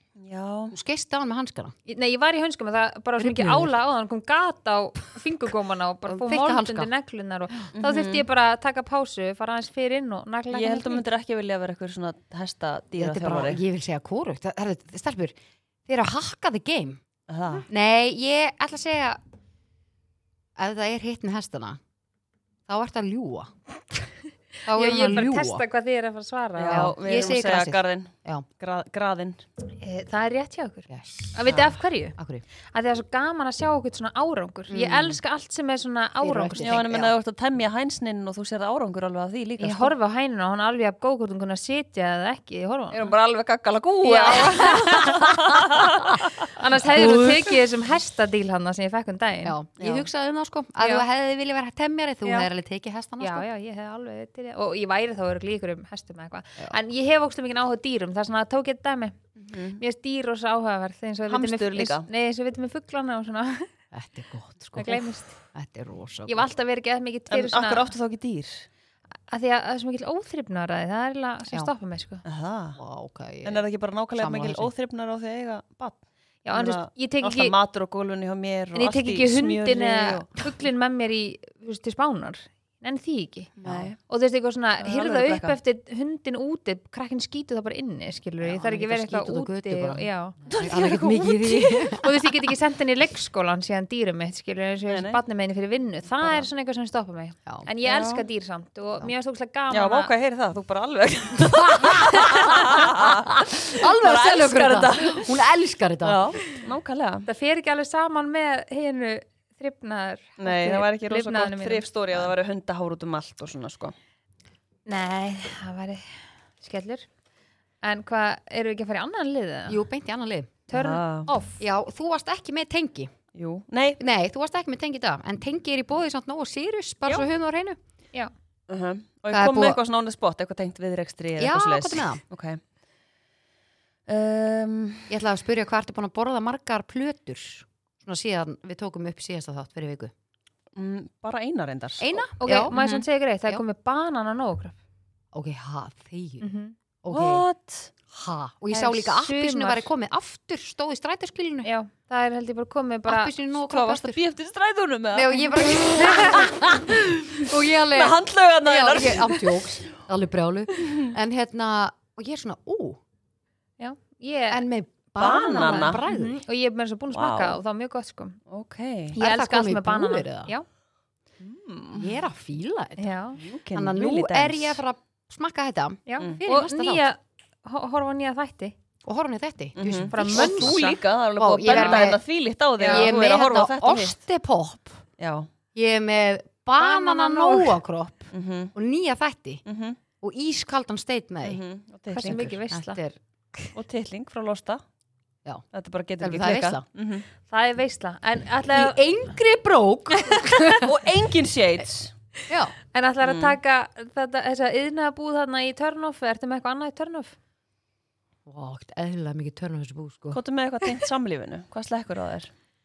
já. Hún skeist á hann með hanskana Ég- Nei, ég var í hönskum en það bara var svo mikið Rifnuðu. ála á þann kom gata á fingurgómana og bara Og fóð þykka mold hanska. Mhm. undir neglunar og þá þurfti ég bara að taka pásu, fara aðeins fyrir inn og nagla Ég held að þú myndir ekki vilja vera eitthvað svona Þetta hesta er bara, dýraþjálfari. ég vil segja kórugt Það er þetta, stelpur, þið eru að hakka the game Það. Nei, ég ætla að segja Ef það er hitt með hestana Þá ert að ljúa Þá Ég, er ég er hann bara að að ljúa testa hvað þið er að fara að svara Já, við ég erum segi að segja grasið. garðin. Já. Gra, graðin. Eh, Það er rétt hjá okkur yes. Að viti af hverju? Mm. Akkur Að það er svo gaman að sjá okkur svona árangur Ég elska allt sem er svona og árangur eftir. Já, en ég meina, þú ert að temja hænsnin og þú sér árangur alveg af því líka. Ég sko. horfi á hænuna og hann er alveg að góð hvort hún kunna sitja eða ekki Ég horfi á Er hann hún bara alveg gaggala gúa? Já Annars hefði þú tekið þessum hestadíl hann sem ég fekk um daginn Já, ég Já. hugsaði um það sko að Já. þú hefði viljað vera temjari þú Já. hefði alveg tekið hestana já, sko já, ég hef alveg til ég og ég væri þá öruglega í ykkurum hestum eða eitthvað en ég hef ógstu mikið áhuga á dýrum, það er svona að tók ég þetta dæmi mér er dýr og svo áhugaverð eins og við vitum með- Hamstur líka. eins- nei, eins og við vitum með fugglana og svona, Þetta er gott sko það gleymist Þetta er rosa ég hef alltaf verið geð mikið En fyrir svona akkur áttu þá ekki dýr? að því að það er svo mikil óþrifnaræði, það er eiginlega sem Já. stoppa mig sko. Það. Vá, okay, ég... En er það ekki bara nákvæmlega Sammála mikil þessu. óþrifnar á því að eiga bann? já, en þú veist, ég tek Alltaf ekki matur og gólfunni hjá mér og en ég allt í tek ekki hundin smjöri eða og- fugglin með mér í, þú veist, til spánar en því ekki Nei. og þú veist eitthvað svona, Mm. Það er hyrða alveg upp brekka. eftir hundin úti, krakkin skýtu það bara inni skilur, Já, ég þarf hann ekki getur verið skýtt út á eitthvað úti götu bara. og, já, Það er ekkert mikið í því og þú veist, ég get ekki sendt henni í leggskólan síðan dýrum mitt, skilur, eins og Nei, eins nei. og barnið meðinni fyrir vinnu, það Bara- er svona eitthvað sem stoppa mig Já. en ég Já. elska dýr samt og mér finnst það gaman Já, að- mákvæði heyri það, þú bara alveg Alveg að Bara selja okkur elskar þetta Hún elskar þetta Já, nákvæmlega það fer ekki alveg saman með hennu þrifnaður Nei, það var ekki rosa gott þrifstóri að það væri hundahár út um allt og svona sko nei, það væri skellur en hvað, eru við ekki að fara í annan lið eða? Jú, beint í annan lið turn Ah. off Já, þú varst ekki með tengi Jú, nei Nei, þú varst ekki með tengi í dag En tengi er í bóði samt nógu sírus Bara Já. svo höfum á reynu já, uh -huh. Og Það ég er kom með búið- eitthvað svona on the spot, eitthvað tengt við rekstri eða Já, eitthvað svoleiðis. komdu með það. Ok um, Ég ætla að spyrja hvað ertu búin að borða margar plötur Svona síðan við tókum upp síðasta þátt fyrir viku mm, Bara eina reyndar Eina? ok, Já. Mhm. maður sem segir greið það Já. er komið banan á nógraf Ok, ha, þegju mm -hmm. Ok, What? ha Og ég Það sá er líka appisinu sumar. væri komið aftur Stóð í strætarskilinu já, það er held ég bara komið bara Appisinu nógu Hvað varst að býja eftir stræðunum Nei, eða? og ég bara Og ég alveg Með handlaugana Já, hennar. ég ámtjóks, alveg brjálu En hérna, og ég er svona, ú já, ég En með Banana. banana bræður Mhm, og ég er með þess að búin að smakka Vá. og það var mjög gott sko Ok ég Er það elska allt komið í með banana búðir eða? já, mm. Ég er að fíla þetta já, You can Þannig að really nú er dance. ég að fara að smakka þetta já. Mm. Fyrir og næsta nýja, ho- horfa á nýja þætti og horfum við þetta Mhm. mm Bara Og mönsa. þú líka, það er alveg Vá, búið ég að er benda með- hérna því lítt á þig Ég að er þú með er að horfa á hérna þetta og hitt. ostepopp Já. Ég er með Banana banana nóakropp Mm -hmm. og nýja þætti Mm -hmm. og ískaldan steit með því mhm. Og hversu titling. mikið veistla Þetta er Og titling frá Losta. Já. Þetta bara getur Alveg, ekki það er klika. veisla. Mm -hmm. það er veistla en í ætlaði engri brók og engin shades. Já, en ætlaði að taka þetta, þessa yðnaðabúð þarna í turnoff ertu með eitthvað annað í turnoff? Vákt, eðlilega mikið törnum þessu bú sko Kvotum með eitthvað tengt samlífinu. Hvað slekkur á þér?